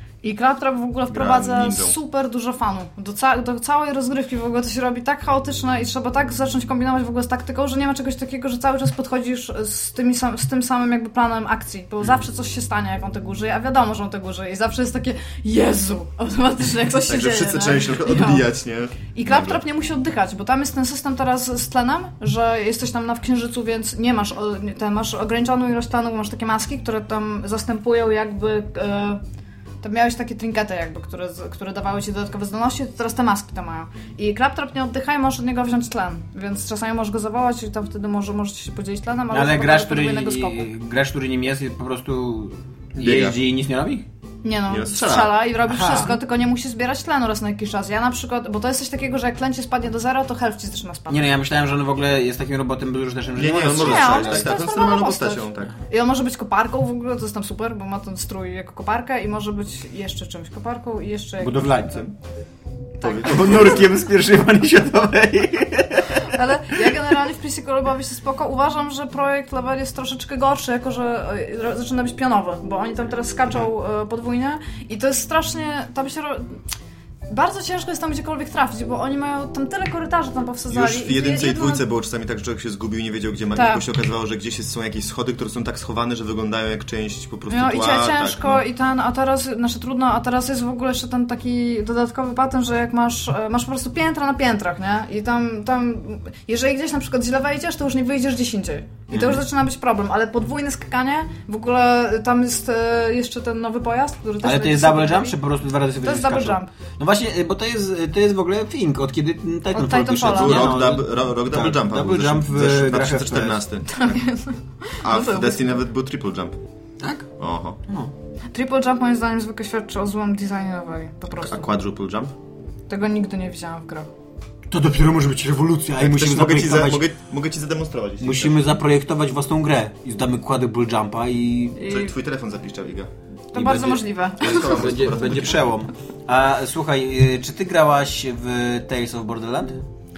I Claptrap w ogóle wprowadza ninją. super dużo fanu. Do, ca- do całej rozgrywki w ogóle to się robi tak chaotyczne i trzeba tak zacząć kombinować w ogóle z taktyką, że nie ma czegoś takiego, że cały czas podchodzisz z, tymi sam- z tym samym jakby planem akcji, bo Mhm. zawsze coś się stanie, jak on tego użyje, a wiadomo, że on tego użyje i zawsze jest takie Jezu! Automatycznie jak coś się Także dzieje. wszyscy no. zaczęli się Jo. odbijać, nie? I Claptrap nie musi oddychać, bo tam jest ten system teraz z tlenem, że jesteś tam na w księżycu, więc nie masz, o- nie- ten, masz ograniczoną ilość tlenu, bo masz takie maski, które tam zastępują jakby e, to miałeś takie trinkety jakby, które, z- które dawały ci dodatkowe zdolności, to teraz te maski to mają. I Claptrap nie oddycha i możesz od niego wziąć tlen, więc czasami możesz go zawołać i to wtedy może, możecie się podzielić tlenem, ale, No Ale już gracz potem do który, innego skoku. gracz, który nim jest, po prostu Biega. jeździ i nic nie robi? Nie no, Nie, strzela. strzela. i robi Aha. wszystko, tylko nie musi zbierać tlenu raz na jakiś czas. Ja na przykład, bo to jest coś takiego, że jak tlen ci spadnie do zera, to health ci zaczyna spadać. Nie no, ja myślałem, że on w ogóle jest takim robotem bezużytecznym, że Nie, nie, on może Nie, on strzelać, jest- tak, tak, to jest on jest normalną normalna postać. postacią, tak. I on może być koparką w ogóle, to jest tam super, bo ma ten strój jako koparkę i może być jeszcze czymś koparką i jeszcze... jakimś- budowlańcem. Tak. Albo nurkiem z pierwszej wojny światowej. Ale ja generalnie w Pisiku bawię się spoko. Uważam, że projekt Level jest troszeczkę gorszy, jako że e, ro- zaczyna być pionowy, bo oni tam teraz skaczą e, podwójnie i to jest strasznie... Tam się... Ro... Bardzo ciężko jest tam gdziekolwiek trafić, bo oni mają tam tyle korytarzy tam powsadzali. Już w ty jedynce i jedno- dwójce było czasami tak, że człowiek się zgubił i nie wiedział, gdzie ma. Tak. Tak. Bo się okazywało, że gdzieś jest- są jakieś schody, które są tak schowane, że wyglądają jak część po prostu No i tła. cię ciężko Tak, no. i ten, a teraz, znaczy trudno, a teraz jest w ogóle jeszcze ten taki dodatkowy patent, że jak masz, e, masz po prostu piętra na piętrach, nie? I tam, tam, jeżeli gdzieś na przykład źle wejdziesz, to już nie wyjdziesz gdzieś indziej. I to już Mhm. zaczyna być problem, ale podwójne skakanie, w ogóle tam jest e, jeszcze ten nowy pojazd, który też... Ale to będzie jest super double jump, robi. czy po prostu dwa razy sobie To jest skaczą? double jump. No właśnie, y, bo to jest, to jest w ogóle thing, od kiedy mm, Titanfall Titanfalla. wyszedł. Był Nie, rok, no, dub, ro, rok double tak, jumpa. double był jump zesz- w zeszły grach 2014. Tak. A No to w Destiny nawet był triple jump. Tak? Oho. No. Triple jump moim zdaniem zwykle świadczy o złym designowej, Tak, po prostu. A quadruple jump? Tego nigdy nie widziałam w grach. To dopiero może być rewolucja i Chcesz, musimy Tak mogę, ci za, zaprojektować, mogę, mogę ci zademonstruwać. jeśli musimy zaprojektować własną grę i zdamy kłady bull jumpa i chcesz. Coś- Twój telefon zapiszczał, Iga. To I bardzo będzie- możliwe. Kocham, będzie, po prostu będzie taki- przełom. A słuchaj, y, czy ty grałaś w Tales of Borderland?